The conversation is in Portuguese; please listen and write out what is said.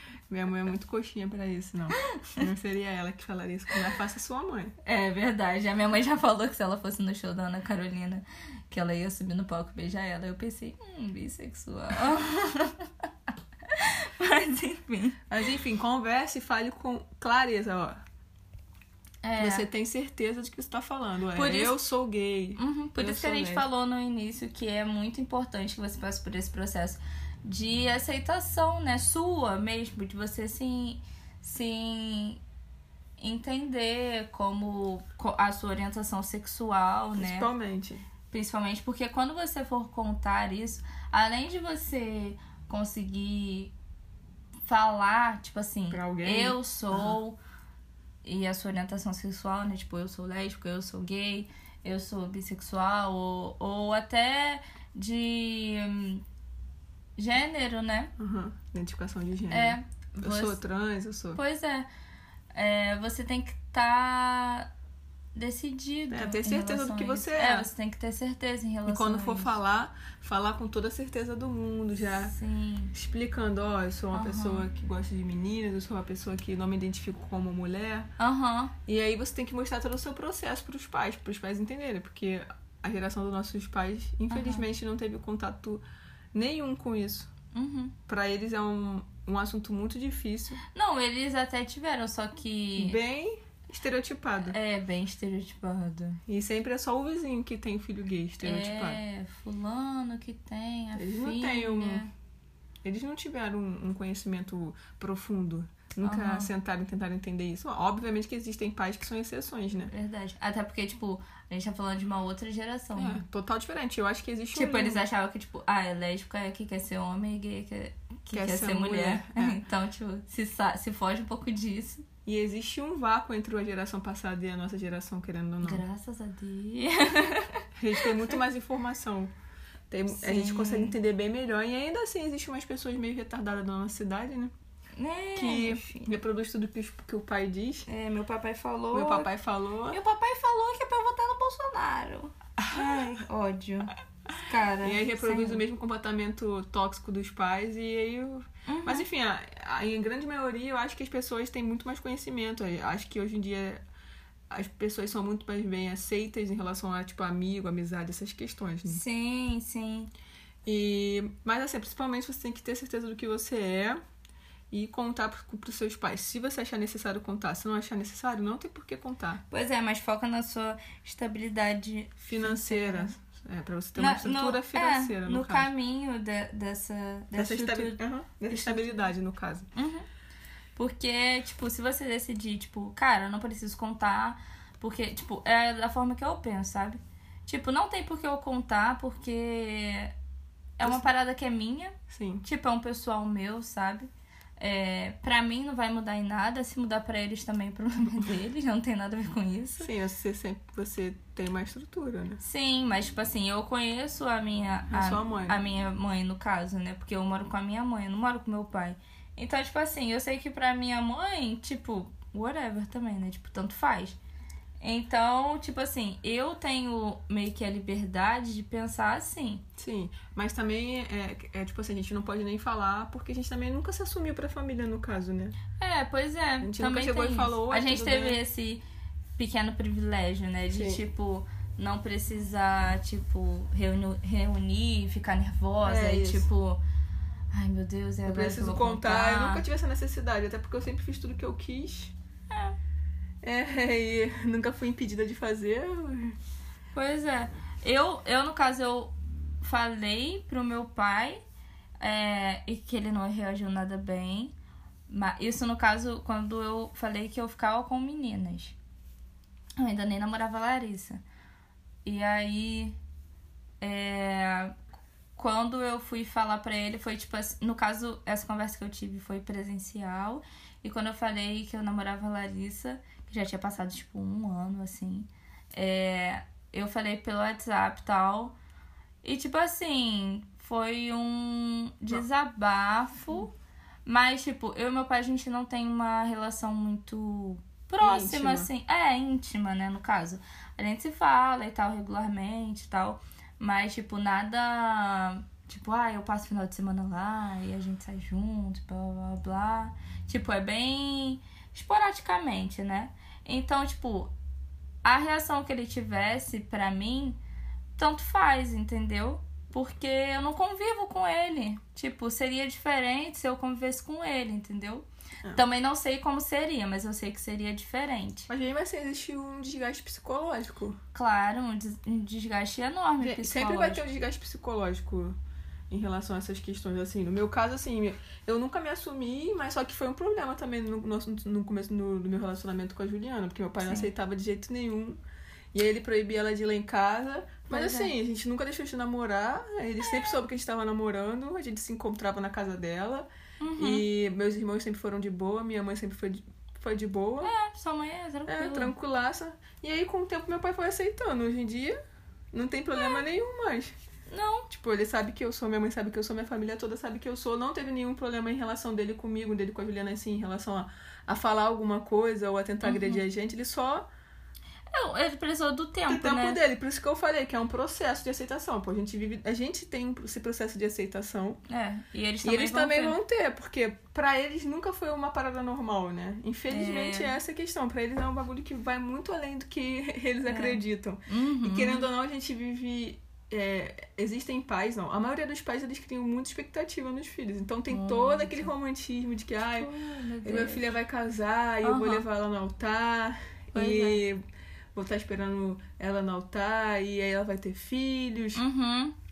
Minha mãe é muito coxinha pra isso, não. Não seria ela que falaria isso, como é faça sua mãe. É verdade. A minha mãe já falou que se ela fosse no show da Ana Carolina, que ela ia subir no palco e beijar ela. Eu pensei, hum, bissexual. Mas enfim. Mas enfim, converse e fale com clareza, ó. É. Você tem certeza de que você tá falando. ó. Por isso- Eu sou gay. Uhum, por Eu isso que a sou gente lésbica. falou no início que é muito importante que você passe por esse processo de aceitação, né? Sua mesmo, de você se, se entender como co- a sua orientação sexual, né? Principalmente. Principalmente porque quando você for contar isso, além de você conseguir falar, tipo assim, Pra alguém? eu sou e a sua orientação sexual, né? Tipo, eu sou lésbico, eu sou gay, eu sou bissexual, ou, ou até de hum, gênero, né? Aham. Identificação de gênero. É. Uhum. Eu você- sou trans, eu sou. Pois é. É, você tem que estar decidido. É, ter em certeza relação do que a você isso. é. você tem que ter certeza em relação E quando a for isso. falar, falar com toda a certeza do mundo, já Sim. explicando, ó, eu sou uma Aham. pessoa que gosta de meninas, eu sou uma pessoa que não me identifico como mulher. Aham. E aí você tem que mostrar todo o seu processo pros pais, pros pais entenderem, porque a geração dos nossos pais, infelizmente, não teve contato nenhum com isso. Uhum. Pra eles é um, um assunto muito difícil, Não, eles até tiveram, só que. bem estereotipado. É, bem estereotipado. E sempre é só o vizinho que tem filho gay estereotipado. É, fulano que tem, a Eles não filha. têm um- Eles não tiveram um um conhecimento profundo. Nunca Aham. sentaram e tentaram entender isso. Obviamente que existem pais que são exceções, né? Verdade. Até porque, tipo, a gente tá falando de uma outra geração. É, né? total diferente. Eu acho que existe um. Tipo, eles achavam que, tipo, ah, é lésbica que quer ser homem e gay que, que quer, ser mulher. É. Então, tipo, se, sa- se foge um pouco disso. E existe um vácuo entre a geração passada e a nossa geração, querendo ou não. Graças a Deus. A gente tem muito mais informação. Tem- a gente Sim. consegue entender bem melhor. E ainda assim, existem umas pessoas meio retardadas na nossa cidade, né? Né? Que- enfim. Reproduz tudo que, os- que o pai diz. É, meu papai falou. Meu papai falou. Meu papai falou que é pra eu votar no Bolsonaro. Ai, ódio. Cara. E aí reproduz sério. o mesmo comportamento tóxico dos pais. E aí o- Uhum. Mas enfim, a- a- em grande maioria eu acho que as pessoas têm muito mais conhecimento. Eu acho que hoje em dia as pessoas são muito mais bem aceitas em relação a tipo amigo, amizade, essas questões. Né? Sim, sim. E mas assim, principalmente você tem que ter certeza do que você é e contar pro, pros seus pais. Se você achar necessário contar, se não achar necessário, não tem por que contar. Pois é, mas foca na sua estabilidade. Financeira, é para você ter Na- uma estrutura no- financeira é, no, no caso. caminho de- dessa, dessa Dessa, estabi- estrutura. Aham, dessa estabilidade no caso. Porque, tipo, se você decidir, tipo, cara, eu não preciso contar, porque, tipo, é da forma que eu penso, sabe? Tipo, não tem por que eu contar, porque é uma parada que é minha, Sim. tipo, é um pessoal meu, sabe? É, pra mim não vai mudar em nada, se mudar pra eles também é problema deles, não tem nada a ver com isso. Sim, é você sempre você tem uma estrutura, né? Sim, mas tipo assim, eu conheço a minha A sua mãe. a minha mãe no caso, né? Porque eu moro com a minha mãe, eu não moro com meu pai. Então, tipo assim, eu sei que pra minha mãe, tipo, whatever também, né? Tipo, tanto faz. Então, tipo assim, eu tenho meio que a liberdade de pensar assim. Sim, mas também é, é tipo assim, a gente não pode nem falar porque a gente também nunca se assumiu pra família, no caso, né? É, pois é. gente nunca também chegou tem e falou, isso. "Oi, A gente tudo teve bem?" esse pequeno privilégio, né? De Sim. tipo não precisar, tipo, reuni reunir, ficar nervosa É, e isso. tipo, ai meu Deus, é Eu agora que preciso eu vou contar. eu nunca tive essa necessidade, até porque eu sempre fiz tudo que eu quis. É. e nunca fui impedida de fazer. Pois é. Eu, eu, no caso, eu falei pro meu pai é, e que ele não reagiu nada bem. Mas isso, no caso, quando eu falei que eu ficava com meninas. Eu ainda nem namorava a Larissa. E aí, é, quando eu fui falar pra ele, foi tipo assim... No caso, essa conversa que eu tive foi presencial. E quando eu falei que eu namorava a Larissa, que já tinha passado, tipo, um ano, assim... É, eu falei pelo WhatsApp e tal. E, tipo assim, foi um desabafo. Mas, tipo, eu e meu pai, a gente não tem uma relação muito Íntima. próxima, assim. É, íntima, né, no caso. A gente se fala e tal, regularmente e tal. Mas, tipo, nada. Tipo, ah, eu passo o final de semana lá e a gente sai junto, blá blá blá, blá. Tipo, é bem esporadicamente, né? Então, tipo, a reação que ele tivesse pra mim, tanto faz, entendeu? Porque eu não convivo com ele. Tipo, seria diferente se eu convivesse com ele, entendeu? É. Também não sei como seria, mas eu sei que seria diferente. Mas mesmo assim, existe um desgaste psicológico. Claro, um des- um desgaste enorme. Gente, Sempre psicológico. vai ter um desgaste psicológico em relação a essas questões, assim. No meu caso, assim, eu nunca me assumi, mas só que foi um problema também no, nosso, no começo no- do meu relacionamento com a Juliana, porque meu pai não Sim. aceitava de jeito nenhum. E aí ele proibia ela de ir lá em casa. Mas Pois é. assim, a gente nunca deixou de namorar. Ele sempre soube que a gente tava namorando. A gente se encontrava na casa dela. Uhum. E meus irmãos sempre foram de boa. Minha mãe sempre foi de, foi de boa. É, sua mãe é tranquila. É, tranquilaça. E aí, com o tempo, meu pai foi aceitando. Hoje em dia, não tem problema nenhum mais. É. Não. Tipo, ele sabe que eu sou, minha mãe sabe que eu sou, minha família toda sabe que eu sou. Não teve nenhum problema em relação dele comigo, dele Uhum. com a Juliana, assim, em relação a, a falar alguma coisa ou a tentar agredir a gente. Ele só É, ele precisou do tempo, Tem tempo né? dele, por isso que eu falei que é um processo de aceitação. Pô, a gente vive, a gente tem esse processo de aceitação É, e eles e também eles vão também ter. vão ter, porque pra eles nunca foi uma parada normal, né? Infelizmente É. é, essa a questão, Pra eles é um bagulho que vai muito além do que eles acreditam. É. Uhum. E querendo ou não, a gente vive. é, existem pais, não. A maioria dos pais eles criam muita expectativa nos filhos. Então tem todo aquele romantismo de que, ai, Oh, meu minha Deus. filha vai casar e eu vou Aham. levar ela no altar. Pois é. e vou estar esperando ela no altar. E aí ela vai ter filhos. Uhum.